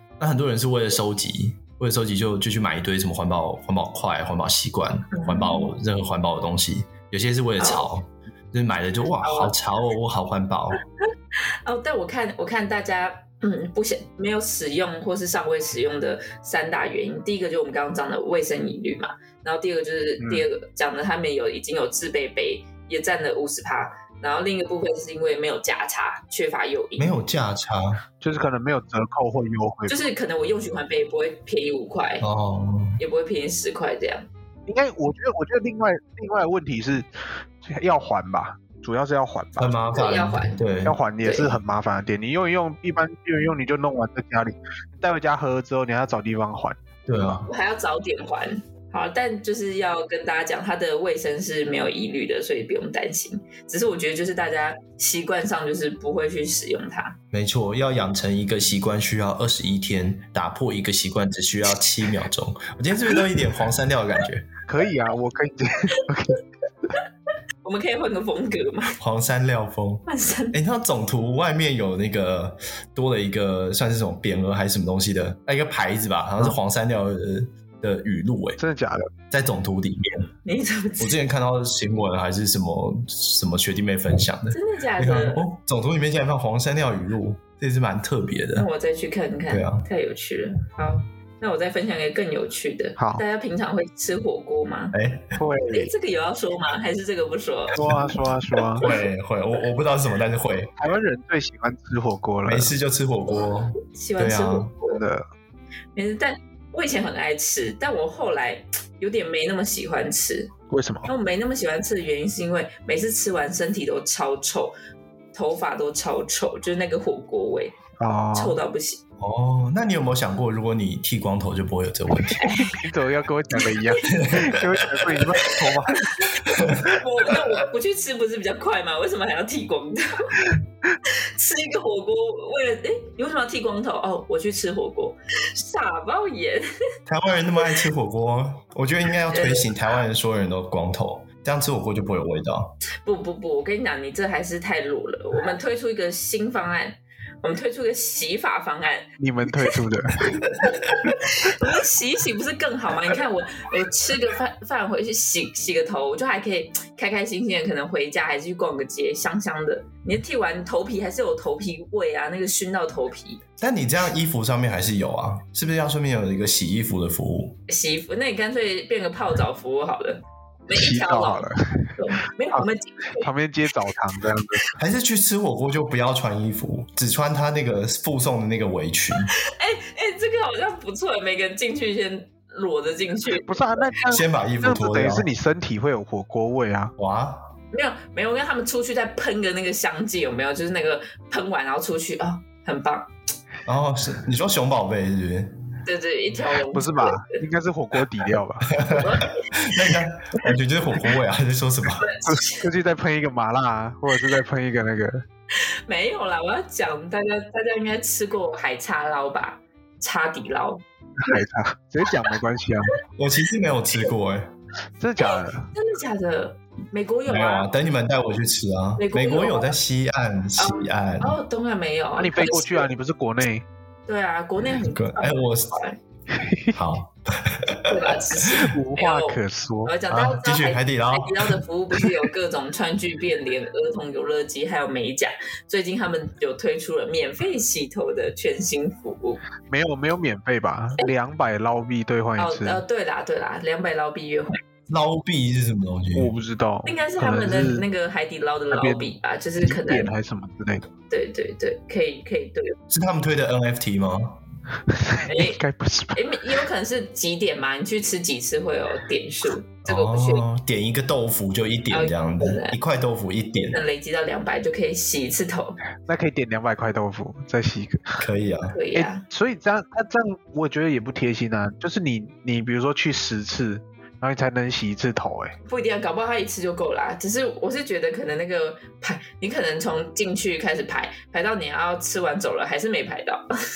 那很多人是为了收集，为了收集就就去买一堆什么环保环保筷、环保吸管、嗯环保任何环保的东西。有些是为了潮，就是买了就哇好潮哦，我好环保。嗯哦，但我看我看大家。嗯，不想没有使用或是尚未使用的三大原因，第一个就是我们刚刚讲的卫生疑虑嘛，然后第二个就是、嗯第二个讲的他们有已经有自备杯，也占了五十趴，然后另一个部分是因为没有价差，缺乏诱因，没有价差就是可能没有折扣或优惠，就是可能我用循环杯也不会便宜五块，哦，也不会便宜十块这样。应该我觉得，我觉得另外另外的问题是要还吧，主要是要还吧很，麻烦，对要还对要还也是很麻烦的点。你用一用，一般用一用你就弄完在家里，带回家喝之后，你还要找地方还。对啊，我还要早点还。好，但就是要跟大家讲，它的卫生是没有疑虑的，所以不用担心。只是我觉得就是大家习惯上就是不会去使用它。没错，要养成一个习惯需要二十一天，打破一个习惯只需要七秒钟。我今天是不是都有一点黄山料的感觉？可以啊，我可以。我们可以换个风格吗？黄山料风。 换身哎，它总图外面有那个多了一个算是什么匾额还是什么东西的，那一个牌子吧，好嗯像是黄山料的的语录哎， 真的假的？在总图里面，你怎么知我之前看到新闻还是什么什么学弟妹分享的，真的假那个的？哦，总图里面竟然放黄山料语录，这也是蛮特别那的。我再去看看。啊对啊太有趣了。好，那我再分享一个更有趣的。好大家平常会吃火锅吗？哎，会哎，这个有要说吗？还是这个不说？说啊说啊说啊！会会，我我不知道是什么，但是会，台湾人最喜欢吃火锅了，没事就吃火锅。喜欢吃对啊火锅真的。没事，但我以前很爱吃，但我后来有点没那么喜欢吃。为什么？那我没那么喜欢吃的原因，是因为每次吃完身体都超臭，头发都超臭，就是那个火锅味，啊哦，臭到不行。哦，那你有没有想过，如果你剃光头就不会有这个问题？你怎么要跟我讲的一样？跟我讲的不一样头发我那我不去吃不是比较快吗？为什么还要剃光头？ 吃一个火锅，为了哎，你为什么要剃光头？哦，我去吃火锅，傻爆眼。台湾人那么爱吃火锅，我觉得应该要推行台湾人所有人都光头，这样吃火锅就不会有味道。不不不，我跟你讲，你这还是太鲁了。我们推出一个新方案，我们推出一个洗发方案，你们推出的，你洗一洗不是更好吗？你看我，我吃个饭饭回去洗洗个头，我就还可以开开心心的，可能回家还是去逛个街，香香的。你剃完头皮还是有头皮味啊，那个熏到头皮。但你这样衣服上面还是有啊，是不是要顺便有一个洗衣服的服务？洗衣服，那你干脆变个泡澡服务好了。没洗澡好了， 啊没有我们旁边接澡堂这样子。还是去吃火锅就不要穿衣服，只穿他那个附送的那个围裙？哎、这个好像不错，每个人进去先裸着进去，不是啊，那这样先把衣这服样子脱等于掉。是你身体会有火锅味啊。哇，没有没有，我跟他们出去再喷个那个香剂，有没有？就是那个喷完然后出去啊、很棒。然后是你说熊宝贝是不是？对对，一条龙不是吧？应该是火锅底料吧？那应该完全就是火锅味啊！还是说什么？就是 再喷一个麻辣、啊，或者是再喷一个那个 没有啦，我要讲大家，大家应该吃过海叉捞吧？叉底捞，海茶，直接讲没关系啊。我其实没有吃过哎、真的假的？真的假的？美国有没有啊，啊，等你们带我去吃啊。美美国国有啊有在西岸，西岸。哦，东海没有那、你飞过去啊？？你不是国内？对啊，国内很个哎，我是快，好对啊 吧？只是无话可说我。要讲，啊大，继家知续道海海底捞海。底捞的服务不是有各种川剧变脸、儿童游乐机，还有美甲。最近他们有推出了免费洗头的全新服务。没有没有免费吧？两百捞币兑换一哦，次，呃，对啦，对啦，两百捞币约会。捞币是什么东西？我不知道，应该是他们可的能是那个海底捞的那捞边啊比吧，就是可能点还是什么之类的。对对对，可以可以对是他们推的 NFT 吗？ 应该不是吧？哎，也有可能是几点嘛？你去吃几次会有点数，这个我不确定。哦，点一个豆腐就一点这样哦对子对，一块豆腐一点那累积到两百就可以洗一次头，那可以点两百块豆腐，再洗一个。可以啊。可以哎、啊。所以这样，那这样我觉得也不贴心啊。就是你，你比如说去十次，然后你才能洗一次头、哎，不一定要，啊搞不好他一次就够啦。只是我是觉得可能那个排，你可能从进去开始排，排到你要吃完走了，还是没排到，